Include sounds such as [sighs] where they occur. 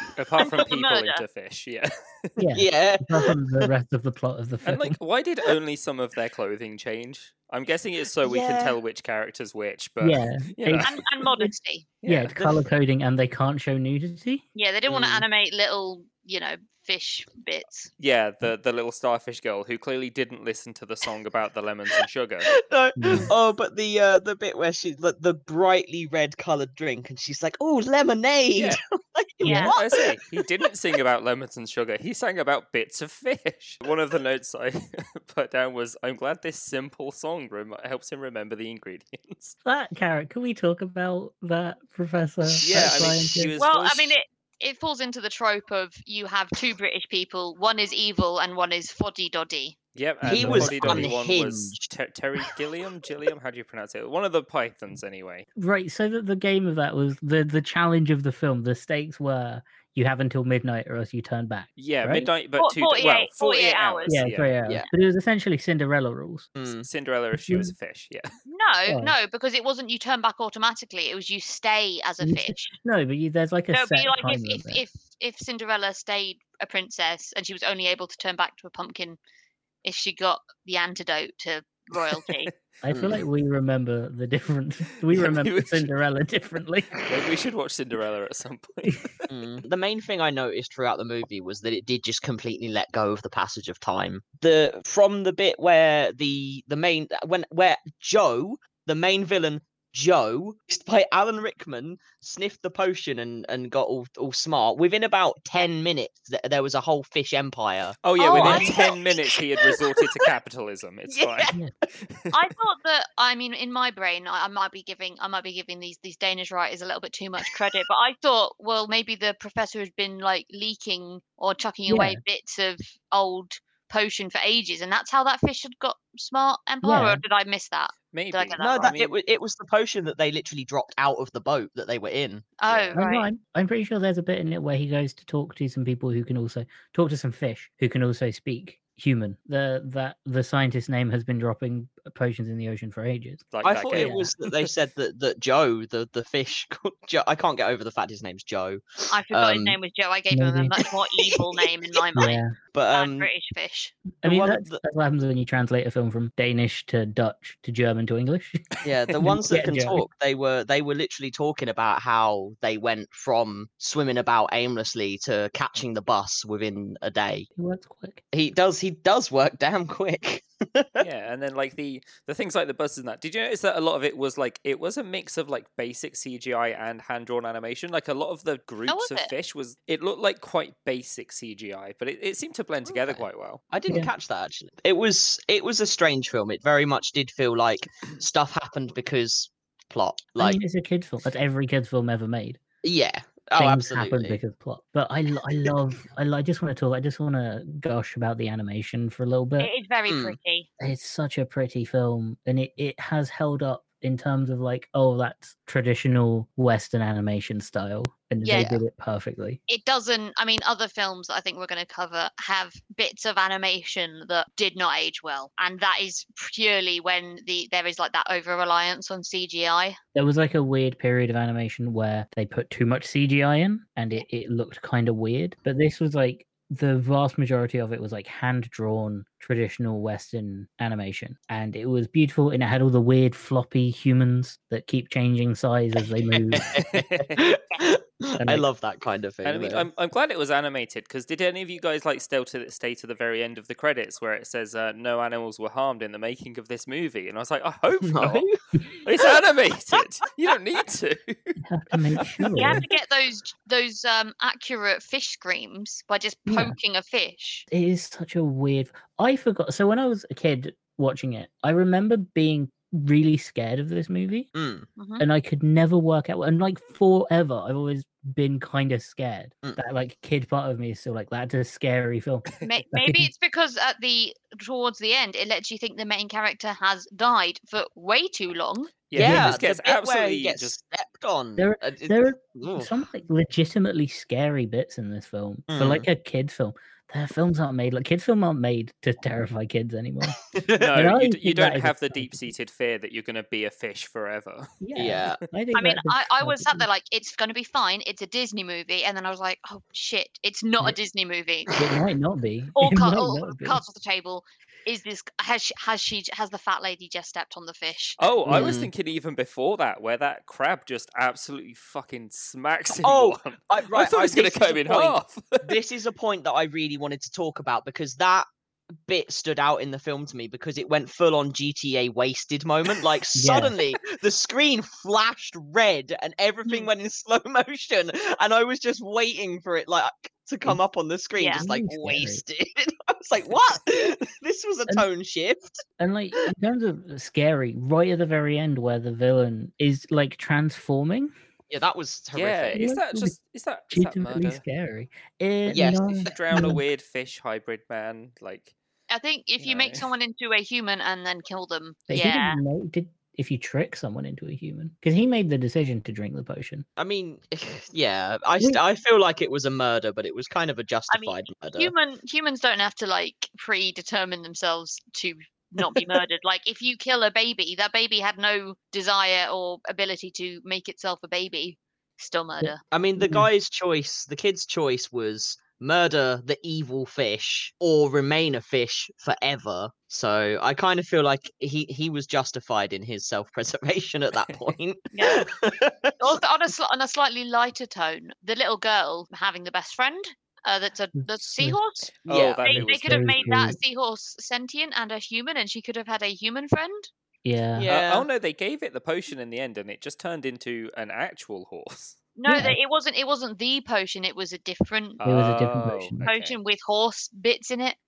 apart from Until the people murder. into fish. Yeah. Yeah. yeah Apart from the rest of the plot of the film. And like, why [laughs] did only some of their clothing change? I'm guessing it's so we can Yeah. tell which character's which. But yeah, you know, it's- And, and modesty. yeah, yeah. it's [laughs] color coding, and they can't show nudity. Yeah, they didn't want to Mm. animate little, you know, fish bits. Yeah, the the little starfish girl who clearly didn't listen to the song about the lemons and sugar. no Mm. oh but the uh the bit where she the, the brightly red colored drink and she's like oh lemonade [laughs] Like, Yeah. What I [laughs] say, he didn't sing about lemons and sugar. He sang about bits of fish. [laughs] One of the notes I put down was, "I'm glad this simple song rem- helps him remember the ingredients." [laughs] That carrot. Can we talk about that, Professor? Yeah, I that mean, scientist? she was. Well, I voiced- mean, it it falls into the trope of you have two British people, one is evil and one is foddy doddy. Yep, He and the was Fuddy Duddy one was unhinged. Ter- Terry Gilliam. Gilliam, how do you pronounce it? One of the pythons, anyway. right. So that the game of that was the the challenge of the film. The stakes were you have until midnight, or else you turn back. Yeah, Right? midnight, but Four- two, well, 48 48 hours. Yeah, three hours. yeah. But it was essentially Cinderella rules. Mm. Hmm, Cinderella, if she was a fish, [laughs] yeah. No, Yeah. no, because it wasn't you turn back automatically. It was you stay as a You stay- fish. No, but you, there's like a So it'd set be like time if if, limit. if if Cinderella stayed a princess and she was only able to turn back to a pumpkin if she got the antidote to royalty. I feel Mm. like we remember the difference. [laughs] We Hmm. Yeah, remember we should- Cinderella [laughs] differently. Maybe we should watch Cinderella at some [laughs] point. Mm. The main thing I noticed throughout the movie was that it did just completely let go of the passage of time. The from the bit where the the main when where Joe, the main villain, Joe, just by Alan Rickman, sniffed the potion and, and got all, all smart. Within about 10 minutes, th- there was a whole fish empire. Oh yeah, Oh, within I- ten minutes he had resorted [laughs] to capitalism. It's Yeah. fine. [laughs] I thought that I mean in my brain I, I might be giving I might be giving these these Danish writers a little bit too much credit, but I thought well maybe the professor had been like leaking or chucking away bits of old potion for ages, and that's how that fish had got smart empire. Yeah. Or did I miss that? Maybe. I get that No, right? that, I mean, it, was, it was the potion that they literally dropped out of the boat that they were in. Oh Yeah. I'm, right. I'm, I'm pretty sure there's a bit in it where he goes to talk to some people who can also talk to some fish who can also speak human. The that the scientist's name has been dropping potions in the ocean for ages. like I that thought game. it [laughs] was that [laughs] they said that, that Joe, the, the fish, [laughs] called Joe, I can't get over the fact his name's Joe. I forgot his Um, name was Joe. I gave him a maybe. much more evil name in my mind. Yeah, But than um, British fish. I the mean one that's, that- that's what happens when you translate a film from Danish to Dutch to German to English. [laughs] Yeah, the And ones yeah, that can Joe. talk, they were they were literally talking about how they went from swimming about aimlessly to catching the bus within a day. He works quick. He does he does work [laughs] damn quick. yeah, and then like the the things like the buses and that. Did you notice that a lot of it was like it was a mix of like basic CGI and hand drawn animation? Like a lot of the groups Oh, was of it? fish was it looked like quite basic CGI, but it, it seemed to blend together Okay. quite well. I didn't Yeah. catch that actually. It was it was a strange film. It very much did feel like stuff happened because plot. Like, I Like mean, it's a kids film. That's every kids film ever made. yeah. Oh, Things happen absolutely. because plot. But I, lo- I love. I, lo- I just want to talk. I just want to gush about the animation for a little bit. It is very Mm. pretty. it's such a pretty film and it, it has held up in terms of like oh that's traditional western animation style and Yeah. they did it perfectly It doesn't. I mean, other films that I think we're going to cover have bits of animation that did not age well, and that is purely when the there is like that over reliance on CGI. there was like a weird period of animation where they put too much cgi in and it, it looked kind of weird but this was like the vast majority of it was like hand drawn traditional western animation and it was beautiful and it had all the weird floppy humans that keep changing size as they move [laughs] I like- love that kind of thing. And I mean, though. I'm, I'm glad it was animated because did any of you guys like stay to stay to the very end of the credits where it says uh, no animals were harmed in the making of this movie? And I was like, I hope not. [laughs] [laughs] No. It's animated. you don't need to. [laughs] have to make sure You have to get those those um, accurate fish screams by just Yeah. poking a fish. it is such a weird i forgot so when i was a kid watching it i remember being really scared of this movie Mm, [laughs] Mhm. and i could never work out and like forever i've always been kind of scared Mm. that like kid part of me is still like that's a scary [coughs] film May- Maybe it's because at the towards the end it lets you think the main character has died for way too long. it Yeah, just gets the bit where absolutely he gets [laughs] just stepped on. There- uh, it- there are ugh. some like legitimately scary bits in this film for Mm. like a kid film their films aren't made like kids film aren't made [laughs] to terrify kids anymore [laughs] And [laughs] I no. You, d- think you that don't is have the exciting. deep seated fear that you're going to be a fish forever. [laughs] yeah. i, think I mean, that's I, I was sat exciting. [laughs] there like, it's going to be fine. It's a Disney movie. And then I was like, oh, shit, it's not Yeah. a Disney movie. [laughs] it might not be [laughs] All, It car- might all not be. cards off the table. Is this, has she, has she, has the fat lady just stepped on the fish? Oh, I was Mm. thinking even before that, where that crab just absolutely fucking smacks [laughs] him. Oh, one. I, I thought it was going this to is cut him the in point. half. this is a point that I really wanted to talk about because that bit stood out in the film to me because it went full on GTA wasted moment. [laughs] Like suddenly the screen flashed red and everything Mm. went in slow motion, and I was just waiting for it like to come up on the screen, Yeah. just like Really scary. wasted. [laughs] I was like, what? this was a And- tone shift. And like in terms of uh, scary, right at the very end where the villain is like transforming, Yeah, that was yeah, horrific. is Must that be just is that is that legitimately murder? scary. Eh, Yes. no, Drown a no. weird fish hybrid man, like I think if you make No. someone into a human and then kill them, But he yeah. didn't know, did if you trick someone into a human because he made the decision to drink the potion. I mean, [sighs] yeah, I We- st- I feel like it was a murder, but it was kind of a justified murder. Human humans don't have to like predetermine themselves to not be murdered. Like if you kill a baby, that baby had no desire or ability to make itself a baby. Still murder. I mean, the Mm. guy's choice, the kid's choice was murder the evil fish or remain a fish forever. So I kind of feel like he he was justified in his self-preservation at that point. [laughs] [laughs] Yeah. Also, on a sli- on a slightly lighter tone, the little girl having the best friend uh, that's a that's a Yes. seahorse. oh Yeah. that They, bit [laughs] they was could have very made that cute. seahorse sentient and a human, and she could have had a human friend. Yeah. Uh, Yeah. oh no, they gave it the potion in the end, and it just turned into an actual horse. No, Yeah. that it wasn't. It wasn't the potion. It was a different It was a different Oh, potion. okay. potion with horse bits in it.